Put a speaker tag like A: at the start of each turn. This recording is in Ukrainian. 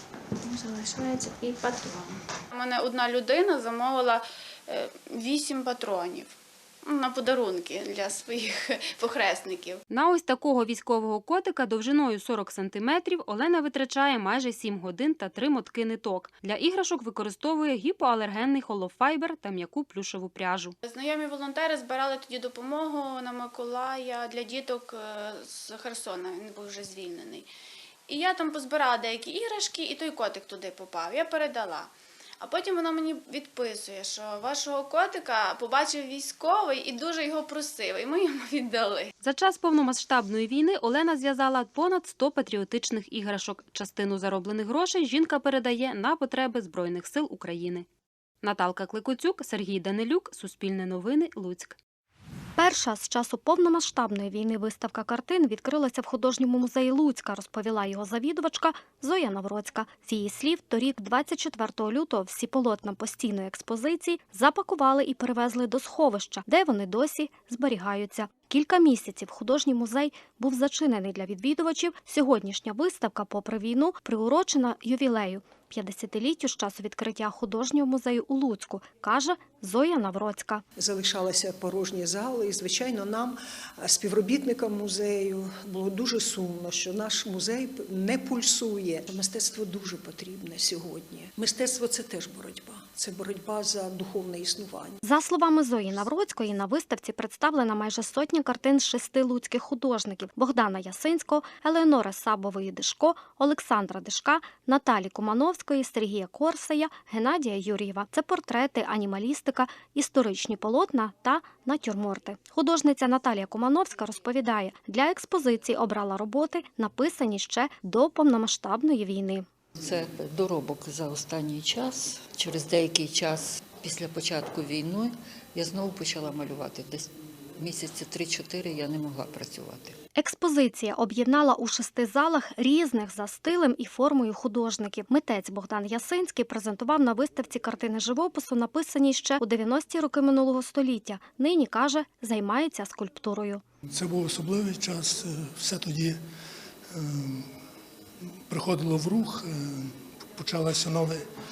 A: Залишається і патрон. У мене одна людина замовила е, вісім патронів на подарунки для своїх похресників.
B: На ось такого військового котика довжиною 40 сантиметрів Олена витрачає майже 7 годин та 3 мотки ниток. Для іграшок використовує гіпоалергенний холофайбер та м'яку плюшеву пряжу.
A: Знайомі волонтери збирали тоді допомогу на Миколая для діток е, з Херсона. Він був вже звільнений. І я там позбирала деякі іграшки, і той котик туди попав. Я передала. А потім вона мені відписує, що вашого котика побачив військовий і дуже його просив, і ми йому віддали.
B: За час повномасштабної війни Олена зв'язала понад 100 патріотичних іграшок. Частину зароблених грошей жінка передає на потреби Збройних сил України. Наталка Кликоцюк, Сергій Данилюк, Суспільне новини, Луцьк.
C: Перша з часу повномасштабної війни виставка картин відкрилася в художньому музеї Луцька, розповіла його завідувачка Зоя Навроцька. З її слів, торік, 24 лютого, всі полотна постійної експозиції запакували і перевезли до сховища, де вони досі зберігаються. Кілька місяців художній музей був зачинений для відвідувачів. Сьогоднішня виставка, попри війну, приурочена ювілею 50-літтю з часу відкриття художнього музею у Луцьку, каже Зоя Навроцька.
D: залишалися порожні зали. І, звичайно, нам, е, співробітникам музею, було дуже сумно, що наш музей не пульсує. Мистецтво дуже потрібне сьогодні. Мистецтво це теж боротьба. Це боротьба за духовне існування.
C: За словами Зої Навроцької, на виставці представлена майже сотня картин шести луцьких художників Богдана Ясинського, Елеонори Сабової Дишко, Олександра Дишка, Наталі Кумановської, Сергія Корсея, Геннадія Юр'єва. Це портрети, анімалістика, історичні полотна та натюрморти. Художниця Наталія Кумановська розповідає, для експозиції обрала роботи, написані ще до повномасштабної війни.
E: Це доробок за останній час. Через деякий час після початку війни я знову почала малювати. Десь місяці 3-4 я не могла працювати.
C: Експозиція об'єднала у шести залах різних за стилем і формою художників. Митець Богдан Ясинський презентував на виставці картини живопису, написані ще у 90-ті роки минулого століття. Нині каже, займається скульптурою.
F: Це був особливий час. е, Все тоді е, приходило в рух, почалося почалися нові